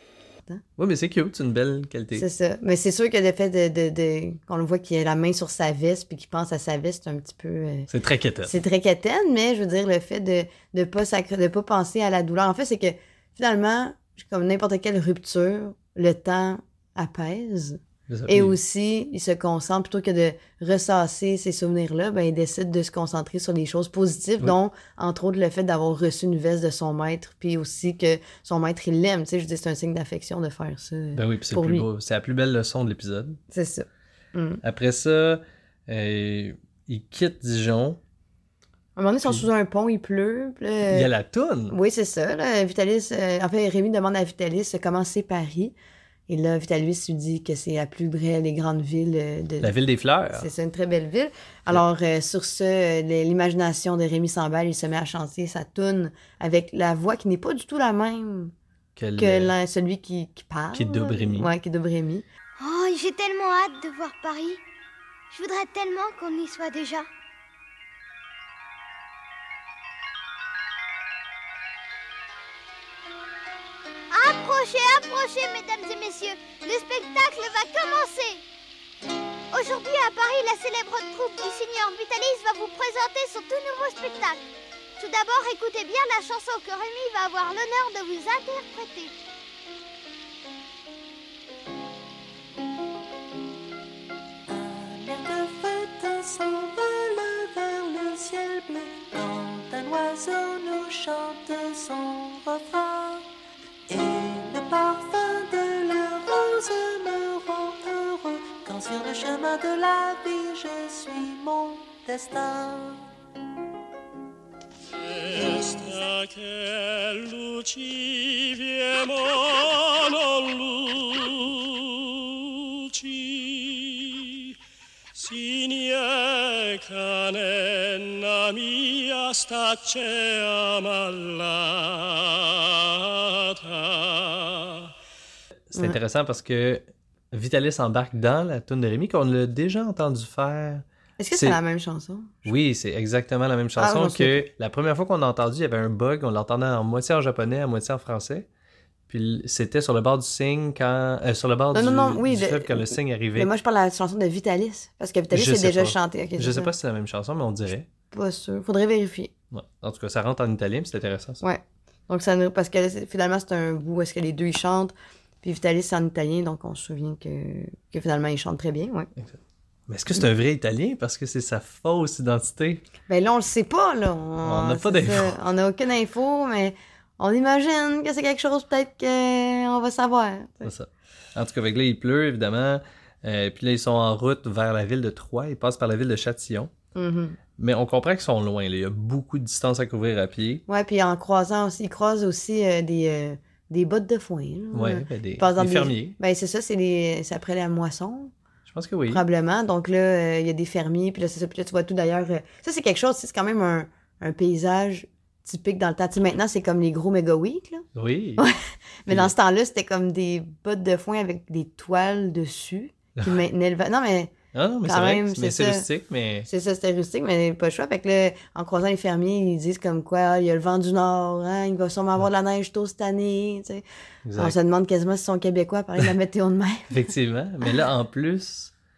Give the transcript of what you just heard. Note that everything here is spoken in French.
Oui, mais c'est cute, c'est une belle C'est qualité. ça. Mais c'est sûr que le fait de, de, de- qu'on le voit qu'il a la main sur sa veste puis qu'il pense à sa veste, c'est un petit peu. euh, C'est très quétaine. C'est très quétaine, mais je veux dire, le fait de ne pas, sacr- de pas penser à la douleur. En fait, c'est que finalement, comme n'importe quelle rupture, le temps apaise. Et aussi, il se concentre, plutôt que de ressasser ces souvenirs-là, ben, il décide de se concentrer sur les choses positives, Oui. dont, entre autres, le fait d'avoir reçu une veste de son maître, puis aussi que son maître, il l'aime. Tu sais, je dis, c'est un signe d'affection de faire ça. Ben oui, puis c'est le pour plus lui. beau- c'est la plus belle leçon de l'épisode. C'est ça. Mm. Après ça, euh, il quitte Dijon. À un moment donné, ils sont Puis- sous un pont, il pleut. puis là, Il y a la toune. Euh, Oui, c'est ça. là. Vitalis, euh, en fait, Rémi demande à Vitalis comment c'est Paris. Et là, Vitalis lui dit que c'est la plus belle des grandes villes euh, de. La ville des fleurs. C'est ça, une très belle ville. Alors, euh, sur ce, euh, le- l'imagination de Rémi s'emballe, il se met à chanter sa toune avec la voix qui n'est pas du tout la même Que le- que la- celui qui, qui parle. Qui double Rémi. Ouais, qui double Rémi. Oh, j'ai tellement hâte de voir Paris. Je voudrais tellement qu'on y soit déjà. Approchez, approchez, mesdames et messieurs. Le spectacle va commencer. Aujourd'hui à Paris, la célèbre troupe du Seigneur Vitalis va vous présenter son tout nouveau spectacle. Tout d'abord, écoutez bien la chanson que Rémi va avoir l'honneur de vous interpréter. Un air de fête s'envole vers le ciel bleu quand un oiseau nous chante son refrain. Et le parfum de la rose me rend heureux quand sur le chemin de la vie je suis mon destin. Esta che luci viemono luci, sinie canenna mia stace ammalata. C'est Ouais. intéressant parce que Vitalis embarque dans la toune de Rémi qu'on l'a déjà entendu faire. Est-ce que C'est- c'est la même chanson? Oui, c'est exactement la même chanson Ah, non, c'est- que la première fois qu'on a entendu, il y avait un bug, on l'entendait en moitié en japonais, en moitié en français. Puis c'était sur le bord du signe quand euh, sur le bord Non, du, non, non, oui, du le- fleuve quand le signe arrivait. Mais moi, je parle de la chanson de Vitalis. Parce que Vitalis Je est sais déjà pas. chanté. Ok, Je c'est sais ça. pas si c'est la même chanson, mais on dirait. Pas sûr. Faudrait vérifier. Ouais. En tout cas, ça rentre en italien, puis c'est intéressant. ça. Ouais. Donc, ça nous- parce que là, c'est- finalement, c'est un bout où est-ce que les deux ils chantent. Puis Vitalis, c'est en italien, donc on se souvient que, que finalement, ils chantent très bien. Ouais. Mais est-ce que c'est un vrai italien parce que c'est sa fausse identité Ben là, on le sait pas, là. n'a pas c'est d'infos. ça. On n'a aucune info, mais on imagine que c'est quelque chose peut-être qu'on va savoir. C'est ça. En tout cas, avec là, il pleut, évidemment. Euh, puis là, ils sont en route vers la ville de Troyes. Ils passent par la ville de Châtillon. Mhm. Mais on comprend qu'ils sont loin. là. Il y a beaucoup de distance à couvrir à pied. Ouais, puis en croisant aussi, ils croisent aussi euh, des, euh, des bottes de foin. là. Ouais, ben, des, Ils passent dans des des- fermiers. Ben c'est ça, c'est les- c'est après la moisson. Je pense que oui. Probablement. Donc là, euh, il y a des fermiers, puis là, c'est ça. Puis là, tu vois tout d'ailleurs. euh, ça, c'est quelque chose, c'est quand même un, un paysage typique dans le temps. Tu sais, maintenant, c'est comme les gros méga week, là. Oui. Mais dans ce temps-là, c'était comme des bottes de foin avec des toiles dessus qui maintenaient le vent. Non, mais Ah non, mais Quand c'est vrai. même, Mais c'est c'est ça. rustique, mais. c'est ça, c'était rustique, mais pas le choix. Fait que là, en croisant les fermiers, ils disent comme quoi, Ah, il y a le vent du nord, hein, il va sûrement avoir de la neige tôt cette année, tu sais. Exact. On se demande quasiment si sont québécois, pareil, la météo de mer. Effectivement. Mais là, en plus,